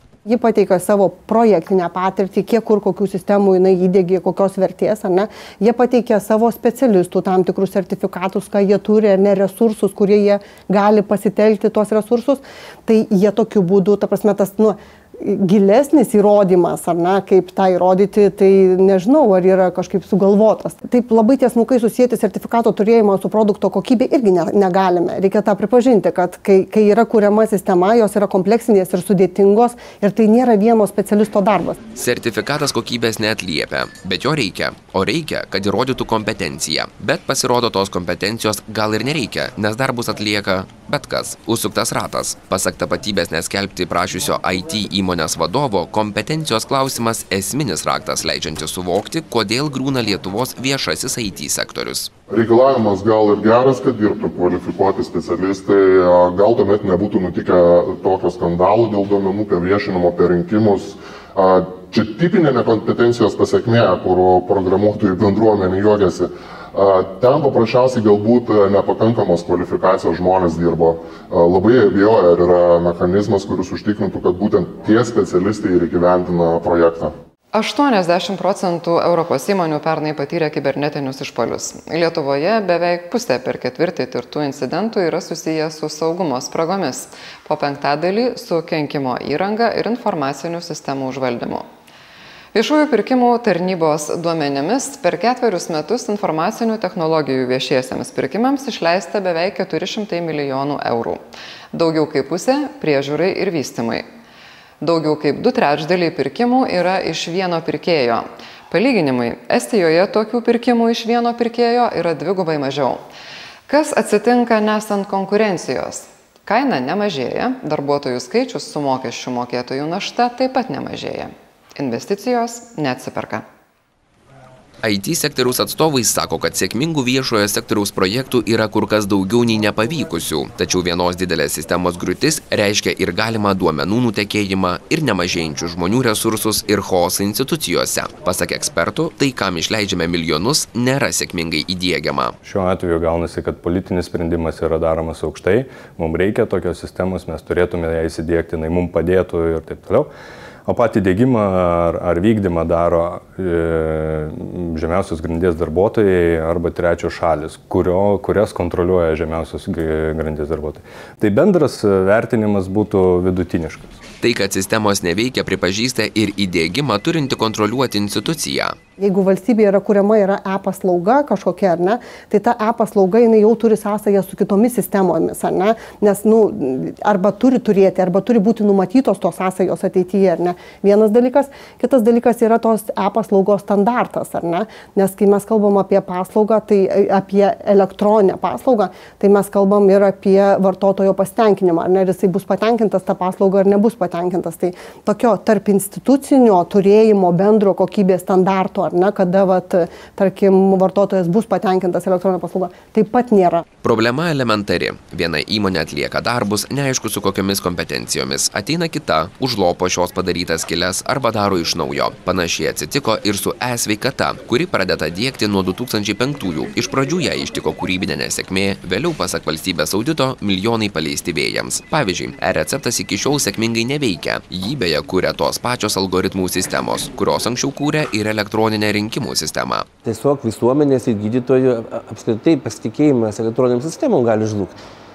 ji pateikia savo projektinę patirtį kiek kur kokių sistemų jinai įdiegė kokios vertės ar ne. Jie pateikia savo specialistų tam tikrus sertifikatus ką jie turi ar ne resursus kurie jie gali pasitelkti tuos resursus. Tai jie tokiu būdu ta prasme tas nu gilesnis įrodymas ar ne kaip tą įrodyti tai nežinau ar yra kažkaip sugalvotas. Taip labai tiesmukai susieti sertifikato turėjimą su produkto kokybe irgi ne negalime. Reikia tą pripažinti kad kai kai yra kuriama sistema jos yra kompleksinės ir sudėtingos ir tai nėra vieno specialisto darbas. Sertifikatas kokybės neatliepia bet jo reikia. O reikia kad įrodytų kompetenciją. Bet pasirodo tos kompetencijos gal ir nereikia nes darbus atlieka bet kas. Užsuktas ratas. Pasak tapatybės neskelbti prašiusio it įmonės įmonės vadovo kompetencijos klausimas esminis raktas leidžiantis suvokti kodėl griūna lietuvos viešasis it sektorius. Reikalavimas gal ir geras kad dirbtų kvalifikuoti specialistai gal tuomet nebūtų nutikę tokio skandalo dėl duomenų per viešinimo per rinkimus. Čia tipinė nekompetencijos pasekmė kur programuotojų bendruomenė juokiasi Ten paprasčiausiai galbūt nepakankamos kvalifikacijos žmonės dirbo. Labai abejoju, ar yra mechanizmas, kuris užtikrintų, kad būtent tie specialistai ir įgyventina projektą. 80 procentų Europos įmonių pernai patyrė kibernetinius išpolius. Lietuvoje beveik pusė per ketvirtį tirtų incidentų yra susiję su saugumo spragomis, po penktadalį su kenkimo įranga ir informacinių sistemų užvaldymu. Viešųjų pirkimų tarnybos duomenimis per ketverius metus informacinių technologijų viešiesiams pirkimams išleista beveik 400 milijonų eurų. Daugiau kaip pusė priežiūrai ir vystimai. Daugiau kaip du trečdaliai pirkimų yra iš vieno pirkėjo. Palyginimai, Estijoje tokių pirkimų iš vieno pirkėjo yra dvigubai mažiau. Kas atsitinka nesant konkurencijos? Kaina nemažėja, darbuotojų skaičius su mokesčių mokėtojų našta taip pat nemažėja investicijos neatsiperka. IT sektoriaus atstovai sako, kad sėkmingų viešojo sektoriaus projektų yra kur kas daugiau nei nepavykusių. Tačiau vienos didelės sistemos griūtis reiškia ir galimą duomenų nutekėjimą, ir nemažėjančių žmonių resursus, ir chaosą institucijose. Pasak ekspertų, tai, kam išleidžiame milijonus, nėra sėkmingai įdėgiama. Šiuo atveju gaunasi, kad politinis sprendimas yra daromas aukštai, mums reikia tokios sistemos, mes turėtume ją įsidėkti, jinai mums padėtų ir taip toliau o patį dėgymą ar, ar vykdymą daro e, žemiausios grandies darbuotojai arba trečios šalis, kurio, kurias kontroliuoja žemiausios grandies darbuotojai. Tai bendras vertinimas būtų vidutiniškas. Tai, kad sistemos neveikia, pripažįsta ir įdėgymą turinti kontroliuoti instituciją. Jeigu valstybėje yra kuriama yra e-paslauga kažkokia, ar ne, tai ta e-paslauga jinai jau turi sąsąją su kitomis sistemomis, ar ne, nes, nu, arba turi turėti, arba turi būti numatytos tos sąsajos ateityje, ar ne. Vienas dalykas, kitas dalykas yra tos e-paslaugos standartas, ar ne, nes kai mes kalbam apie paslaugą, tai apie elektroninę paslaugą, tai mes kalbam ir apie vartotojo pasitenkinimą, ar ne, ir jisai bus patenkintas tą paslaugą ar nebus patenkintas. Tai tokio tarp institucinio turėjimo bendro kokybės standarto ar ne, kada, vat, tarkim, vartotojas bus patenkintas elektroninė paslauga, taip pat nėra. Problema elementari. Viena įmonė atlieka darbus, neaišku su kokiamis kompetencijomis. Ateina kita, užlopo šios padarytas kelias arba daro iš naujo. Panašiai atsitiko ir su e-sveikata, kuri pradėta dėkti nuo 2005-ųjų. Iš pradžių ją ištiko kūrybinė nesėkmė, vėliau, pasak valstybės audito, milijonai paleisti vėjams. Pavyzdžiui, e-receptas iki šiol sėkmingai neveikia. Jį beje kūrė tos pačios algoritmų sistemos, kurios anksčiau kūrė ir elektroninę rinkimų sistemą. Tiesiog visuomenės ir gydytojų apskritai pasitikėjimas elektroniniam sistemom gali žlugti.